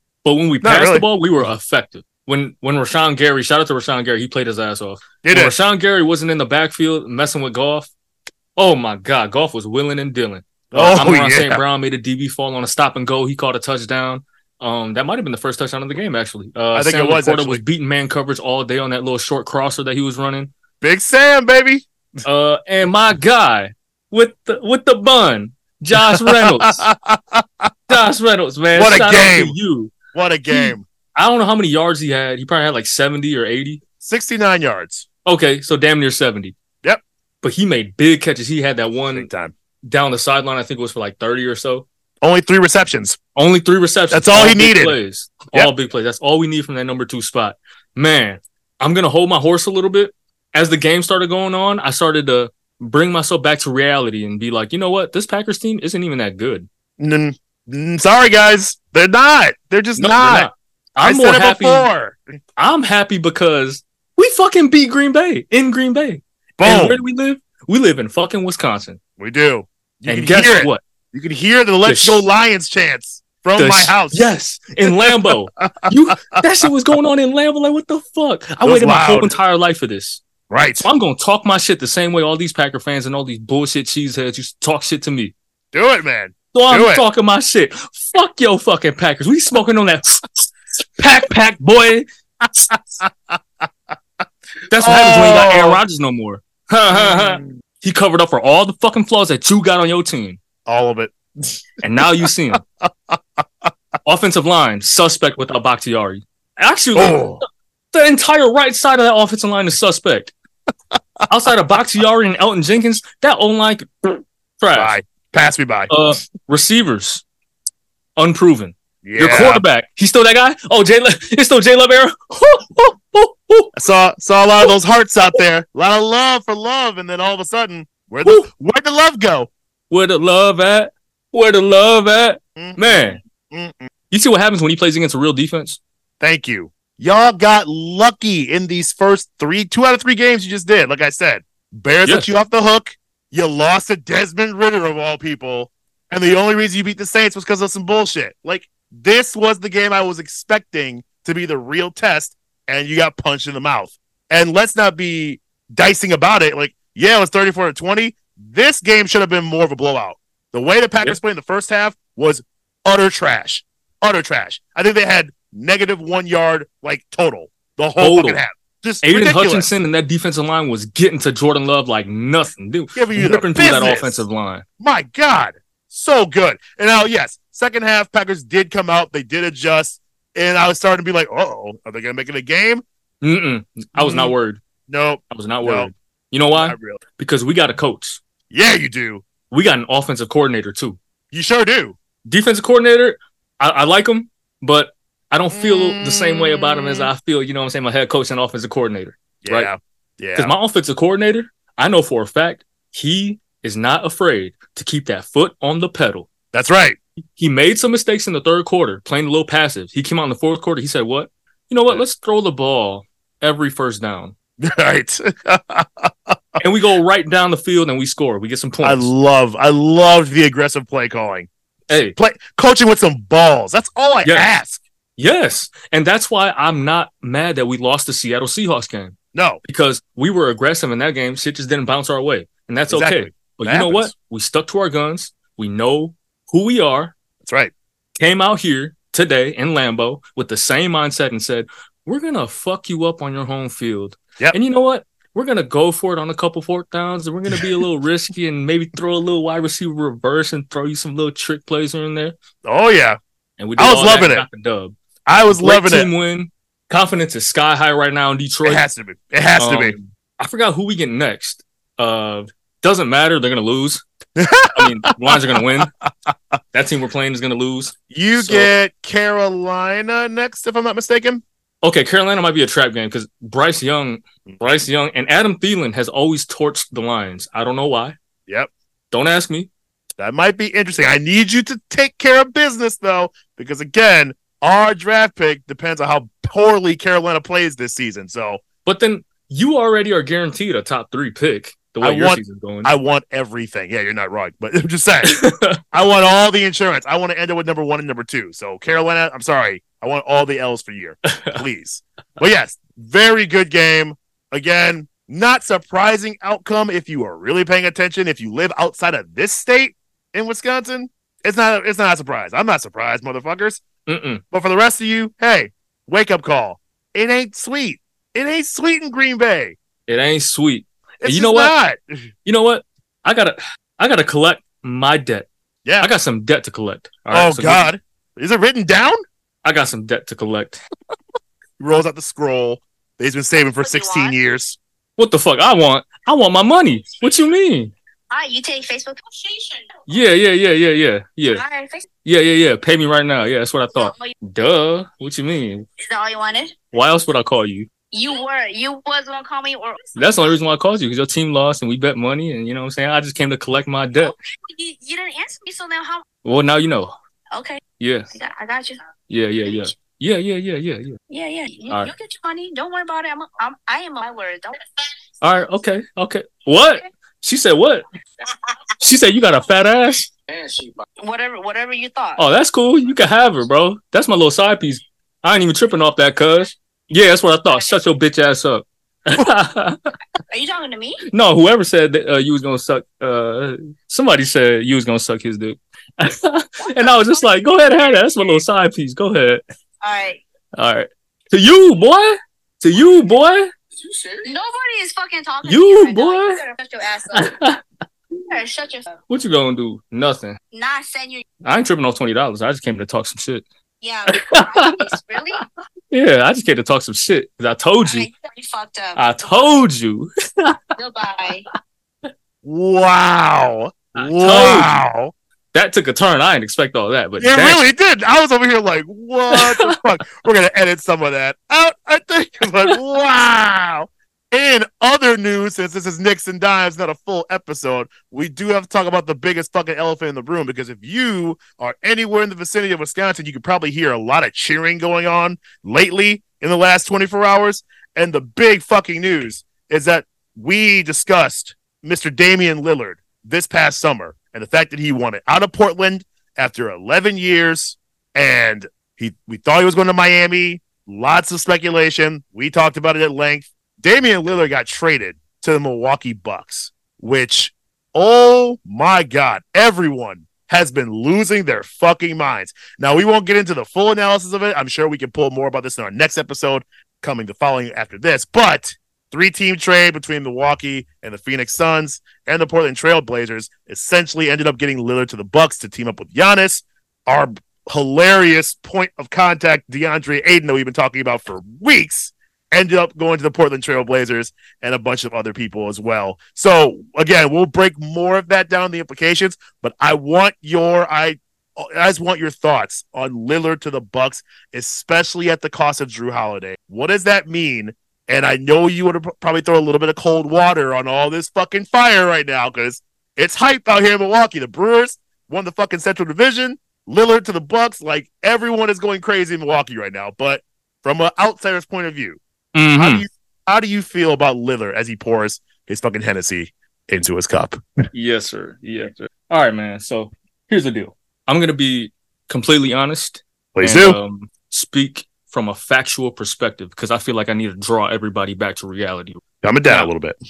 but when we Not passed really. the ball, we were effective. When when Rashawn Gary, shout out to Rashawn Gary, he played his ass off. It when is. Rashawn Gary wasn't in the backfield messing with golf. Oh my God, golf was willing and dealing. Oh, Uh, Amon yeah. St. Brown made a DB fall on a stop and go. He caught a touchdown. Um, that might have been the first touchdown of the game, actually. Uh, I think Sam it was, Laporta actually. was beating man coverage all day on that little short crosser that he was running. Big Sam, baby. Uh, and my guy with the with the bun, Josh Reynolds. Josh Reynolds, man. What a shout out to game. you. What a game. I don't know how many yards he had. He probably had like seventy or eighty. 69 yards. Okay, so damn near seventy. Yep. But he made big catches. He had that Big one time. down the sideline. I think it was for like thirty or so. Only three receptions. Only three receptions. That's all he big needed. Plays. Yep. All big plays. That's all we need from that number two spot. Man, I'm gonna hold my horse a little bit. As the game started going on, I started to bring myself back to reality and be like, you know what? This Packers team isn't even that good. N- n- sorry guys, they're not. They're just No, they're not. not. I'm I more said happy. it before. I'm happy because we fucking beat Green Bay in Green Bay. And Boom. where do we live? We live in fucking Wisconsin. we do. You and can guess hear it. what? You can hear the Let's sh- Go Lions chants from The my sh- house. Yes, in Lambo. you that shit was going on in Lambo. Like what the fuck? I It was waited my whole loud. entire life for this. Right. So I'm gonna talk my shit the same way all these Packer fans and all these bullshit cheeseheads used to talk shit to me. Do it, man. So I'm Do it. talking my shit. Fuck your fucking Packers. We smoking on that pack pack boy. That's what happens when you got Aaron Oh. Rodgers no more. he covered up for all the fucking flaws that you got on your team, All of it. and now you see him. Offensive line suspect without Bakhtiari. Actually, Oh. the entire right side of that offensive line is suspect. Outside of Bakhtiari and Elton Jenkins, that O line trash. Bye. Pass me by. Uh, receivers unproven. yeah. Your quarterback, he's still that guy. Oh, Jay, Le- it's still Jay Love era. I saw saw a lot of those hearts out there. A lot of love for love, and then all of a sudden, where the Woo. where'd the love go? Where the love at? Where the love at? Mm, Man, mm, mm. you see what happens when he plays against a real defense? Thank you. Y'all got lucky in these first three, two out of three games you just did. Like I said, Bears Yeah. let you off the hook. You lost to Desmond Ritter of all people, and the only reason you beat the Saints was because of some bullshit. Like this was the game I was expecting to be the real test, and you got punched in the mouth. And let's not be dicing about it. Like, yeah, it was thirty-four to twenty. This game should have been more of a blowout. The way the Packers played in the first half was utter trash. Utter trash. I think they had negative one yard like total the whole Total. fucking half. Just Aiden ridiculous. Hutchinson and that defensive line was getting to Jordan Love like nothing. Dude, giving you the ripping through that business. offensive line. My God, so good. And now, yes, second half Packers did come out. They did adjust, and I was starting to be like, "Oh, are they gonna make it a game?" Mm-mm. I was not worried. Nope, I was not No. worried. You know why? not really. Because we got a coach. Yeah, you do. We got an offensive coordinator too. You sure do. Defensive coordinator, I, I like him, but I don't feel the same way about him as Mm. I feel, you know what I'm saying, my head coach and offensive coordinator. Yeah, Right. yeah. Because my offensive coordinator, I know for a fact, he is not afraid to keep that foot on the pedal. That's right. He made some mistakes in the third quarter, playing a little passive. He came out in the fourth quarter. He said, What? You know what? Yeah. Let's throw the ball every first down. right. and we go right down the field and we score. We get some I points. love. I loved the aggressive play calling. hey, Play coaching with some balls. That's all I Yes. ask. yes. And that's why I'm not mad that we lost the Seattle Seahawks game No, because we were aggressive in that game. Shit just didn't bounce our way. And that's Exactly. okay. But That you know what? happens. We stuck to our guns. We know who we are. that's right. Came out here today in Lambeau with the same mindset and said, We're going to fuck you up on your home field. Yep. And you know what? We're going to go for it on a couple fourth downs and we're going to be a little risky and maybe throw a little wide receiver reverse and throw you some little trick plays here and there. Oh yeah, And we I was all that loving and it. got the dub. I was Great loving team it. win. Confidence is sky high right now in Detroit. It has to be. It has to be. Um, I forgot who we get next. Uh, doesn't matter. They're gonna lose. I mean, Lions are gonna win. That team we're playing is gonna lose. You so- get Carolina next, if I'm not mistaken. Okay, Carolina might be a trap game because Bryce Young, Mm-hmm. Bryce Young, and Adam Thielen has always torched the Lions. I don't know why. Yep. Don't ask me. That might be interesting. I need you to take care of business though, because again, our draft pick depends on how poorly Carolina plays this season. So But then you already are guaranteed a top three pick. The way I your want- season's going. I want everything. Yeah, you're not wrong, but I'm just saying. I want all the insurance. I want to end up with number one and number two. So Carolina, I'm sorry. I want all the L's for year, please. but yes, very good game. Again, not surprising outcome if you are really paying attention. If you live outside of this state in Wisconsin, it's not. It's not a surprise. I'm not surprised, motherfuckers. Mm-mm. But for the rest of you, hey, wake up call. It ain't sweet. It ain't sweet in Green Bay. It ain't sweet. It's just you know not. you know what? I gotta I gotta collect my debt. Yeah. I got some debt to collect. All oh right, so God, is it written down? I got some debt to collect. He rolls out the scroll that he's been saving for 16 years. What the fuck? I want I want my money. What you mean? Hi, Ah, you take Facebook. Yeah, yeah, yeah, yeah, yeah, yeah, Hi, Facebook. yeah, yeah, yeah. Pay me right now. Yeah, that's what I thought. Oh, you- Duh. What you mean? Is that all you wanted? Why else would I call you? You were. You was gonna call me or That's the only reason why I called you because your team lost and we bet money and you know what I'm saying. I just came to collect my debt. you, you didn't answer me. So now how? Well, now you know. Okay, Yeah, I got, I got you. yeah, yeah, yeah, yeah, yeah, yeah, yeah, yeah. Yeah, yeah. You, All right. you get your money. Don't worry about it. I'm. I'm I am my word. Don't. All right. Okay. Okay. What? She said what? She said you got a fat ass. Whatever. Whatever you thought. Oh, that's cool. You can have her, bro. That's my little side piece. I ain't even tripping off that, cuz. Yeah, that's what I thought. Shut your bitch ass up. Are you talking to me? no, whoever said that uh, you was gonna suck, uh, somebody said you was gonna suck his dick, and I was just like, "Go ahead, have that. That's my little side piece. Go ahead. All right. All right, to you, boy. To you, boy. Nobody is fucking talking. You, to you right now. boy. You better shut your ass up. you better shut your. What you gonna do? Nothing. Not send you. I ain't tripping off twenty dollars. I just came to talk some shit. Yeah. I think it's really? Yeah, I just came to talk some shit. 'Cause I told you. I, you fucked up. I told you. Goodbye. Wow. I told you. Wow. that took a turn. I didn't expect all that, but Yeah, it damn. really did. I was over here like, what the fuck? We're going to edit some of that out, I think. But wow. In other news, since this is Knicks and Dimes, not a full episode, we do have to talk about the biggest fucking elephant in the room because if you are anywhere in the vicinity of Wisconsin, you could probably hear a lot of cheering going on lately in the last 24 hours. And the big fucking news is that we discussed Mr. Damian Lillard this past summer and the fact that he wanted out of Portland after 11 years and he we thought he was going to Miami. Lots of speculation. We talked about it at length. Damian Lillard got traded to the Milwaukee Bucks, which, oh my God, everyone has been losing their fucking minds. Now, we won't get into the full analysis of it. I'm sure we can pull more about this in our next episode coming the following after this. But three team trade between Milwaukee and the Phoenix Suns and the Portland Trail Blazers essentially ended up getting Lillard to the Bucks to team up with Giannis. Our hilarious point of contact, DeAndre Aiden, that we've been talking about for weeks ended up going to the Portland Trail Blazers and a bunch of other people as well. So again, we'll break more of that down the implications, but I want your I I just want your thoughts on Lillard to the Bucks, especially at the cost of Drew Holiday. What does that mean? And I know you would probably throw a little bit of cold water on all this fucking fire right now because it's hype out here in Milwaukee. The Brewers won the fucking Central Division. Lillard to the Bucks, like everyone is going crazy in Milwaukee right now. But from an outsider's point of view, how Mm-hmm. do you how do you feel about Lillard as he pours his fucking Hennessy into his cup? yes, sir. Yes, sir. All right, man. So here's the deal. I'm gonna be completely honest. Please and, do. um, speak from a factual perspective because I feel like I need to draw everybody back to reality. Dumb it down a little bit.